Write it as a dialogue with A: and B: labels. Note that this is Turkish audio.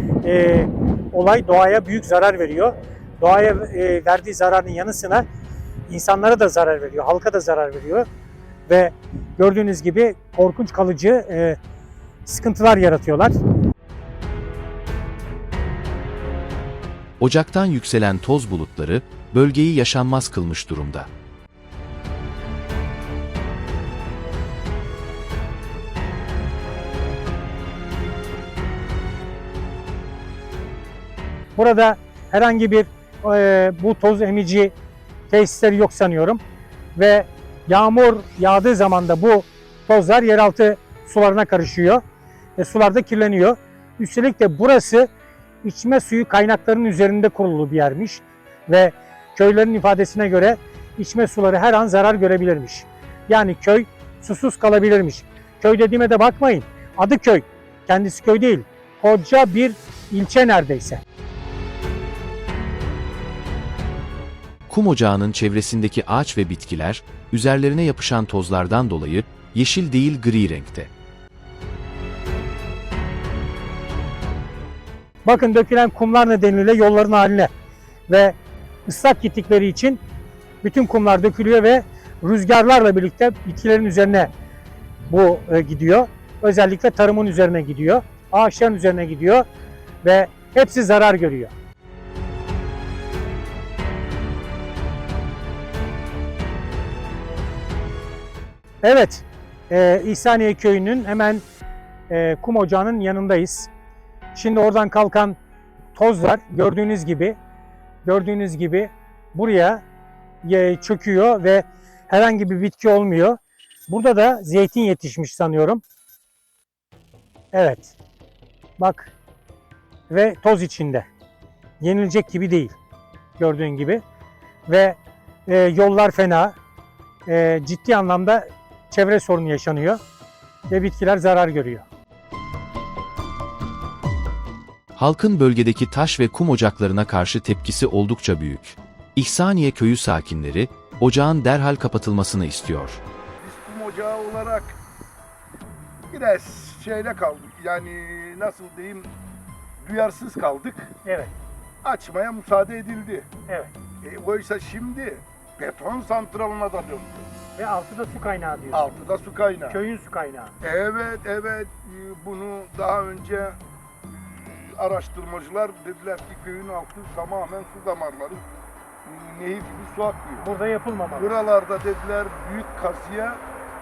A: eee olay doğaya büyük zarar veriyor. Doğaya e, verdiği zararın yanı sıra insanlara da zarar veriyor, halka da zarar veriyor. Ve gördüğünüz gibi korkunç kalıcı e, sıkıntılar yaratıyorlar.
B: Ocaktan yükselen toz bulutları bölgeyi yaşanmaz kılmış durumda.
A: Burada herhangi bir e, bu toz emici tesisleri yok sanıyorum. Ve yağmur yağdığı zaman da bu tozlar yeraltı sularına karışıyor. Ve sular da kirleniyor. Üstelik de burası içme suyu kaynaklarının üzerinde kurulu bir yermiş. Ve köylerin ifadesine göre içme suları her an zarar görebilirmiş. Yani köy susuz kalabilirmiş. Köy dediğime de bakmayın. Adı köy. Kendisi köy değil. Koca bir ilçe neredeyse.
B: Kum ocağının çevresindeki ağaç ve bitkiler, üzerlerine yapışan tozlardan dolayı yeşil değil gri renkte.
A: Bakın dökülen kumlar nedeniyle yolların haline ve ıslak gittikleri için bütün kumlar dökülüyor ve rüzgarlarla birlikte bitkilerin üzerine bu e, gidiyor. Özellikle tarımın üzerine gidiyor. Ağaçların üzerine gidiyor ve hepsi zarar görüyor. Evet, e, İhsaniye Köyü'nün hemen e, kum ocağının yanındayız. Şimdi oradan kalkan tozlar gördüğünüz gibi gördüğünüz gibi buraya e, çöküyor ve herhangi bir bitki olmuyor. Burada da zeytin yetişmiş sanıyorum. Evet. Bak. Ve toz içinde. Yenilecek gibi değil. Gördüğün gibi. Ve e, yollar fena. E, ciddi anlamda çevre sorunu yaşanıyor. Ve bitkiler zarar görüyor.
B: Halkın bölgedeki taş ve kum ocaklarına karşı tepkisi oldukça büyük. İhsaniye köyü sakinleri, ocağın derhal kapatılmasını istiyor.
C: Biz kum ocağı olarak biraz şeyle kaldık. Yani nasıl diyeyim duyarsız kaldık.
A: Evet.
C: Açmaya müsaade edildi.
A: Evet.
C: E, oysa şimdi beton santralına da döndü.
A: Ve altıda su kaynağı diyor.
C: Altıda su kaynağı.
A: Köyün su kaynağı.
C: Evet evet e, bunu daha önce e, araştırmacılar dediler ki köyün altı tamamen su damarları. Nehir gibi su akıyor.
A: Burada yapılmamalı.
C: Buralarda dediler büyük kazıya